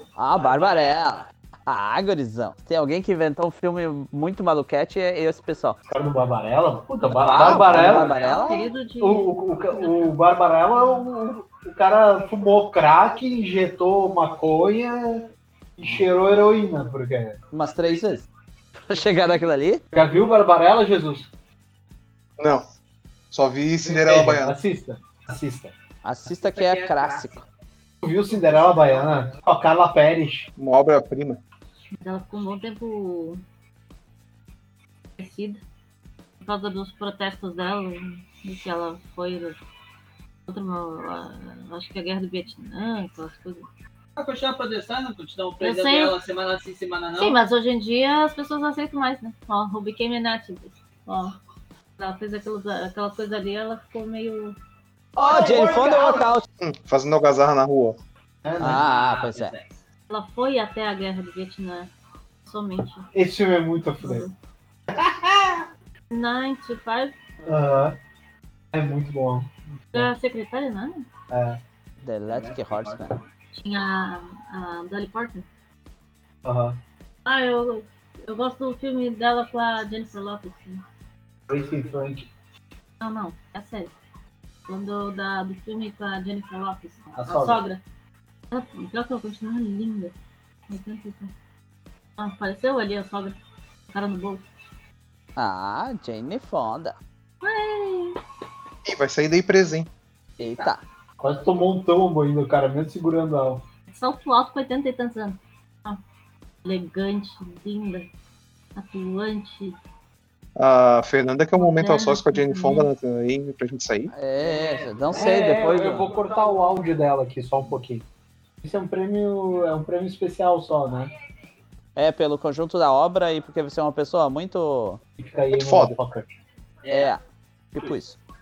Ah, Barbarella. Ah, gurizão. Tem alguém que inventou um filme muito maluquete, é esse pessoal. O cara do Barbarella? Puta, Bar Ah, Barbarella. Barbarella? Querido de. O, o, o, o Barbarella, o, o cara fumou crack, injetou maconha e cheirou heroína. Porque... Umas três vezes. Pra chegar naquilo ali. Já viu o Barbarella, Jesus? Não. Só vi Cinderela Veja, Baiana. Assista, assista. Assista que é clássico. Tu viu Cinderela Baiana? Ó, Carla Pérez. Uma obra-prima. Ela ficou um bom tempo esquecida por causa dos protestos dela, e que ela foi contra uma- a- acho que a guerra do Vietnã, aquelas coisas. Vai continuar protestando, continuar prendendo sei. ela semana sim, semana não. Sim, mas hoje em dia as pessoas não aceitam mais, né? Ó, Ruby became an activist. Ó, ela fez aquelas, aquela coisa ali, ela ficou meio. Ó, Jane Fonda é walkout. Hum, fazendo algazarra na rua. ó. né? Ah, ah, pois é. Ela foi até a guerra do Vietnã somente. Esse filme é muito aflito. 95 Aham. É muito bom. era secretária, não né? É. The Electric Horseman. Tinha a, a Dolly Parton. Aham. Ah, eu, eu gosto do filme dela com a Jennifer Lopez. sim. Gracie Frank. Não, não, é sério. Quando da, do filme com a Jennifer Lopez, A a, sogra. sogra. Ela, é pior que ela continua linda. Mas tanto que- Ah, apareceu ali a sogra, o cara no bolso. Ah, Jane Fonda. Ih, vai sair daí preso, hein? Eita. Quase tomou um tombo ainda, o cara, mesmo segurando a alça. Salto alto com 80 e tantos anos. Ah, elegante, linda, atuante. A Fernanda que é um momento É. a sós com a Jane Fonda né, aí pra gente sair. É, não sei, É, depois. Eu vou cortar o áudio dela aqui só um pouquinho. Isso é um prêmio. É um prêmio especial só, né? É, pelo conjunto da obra e porque você é uma pessoa muito. Que Fica aí, Muito foda. motherfucker. É. Tipo isso.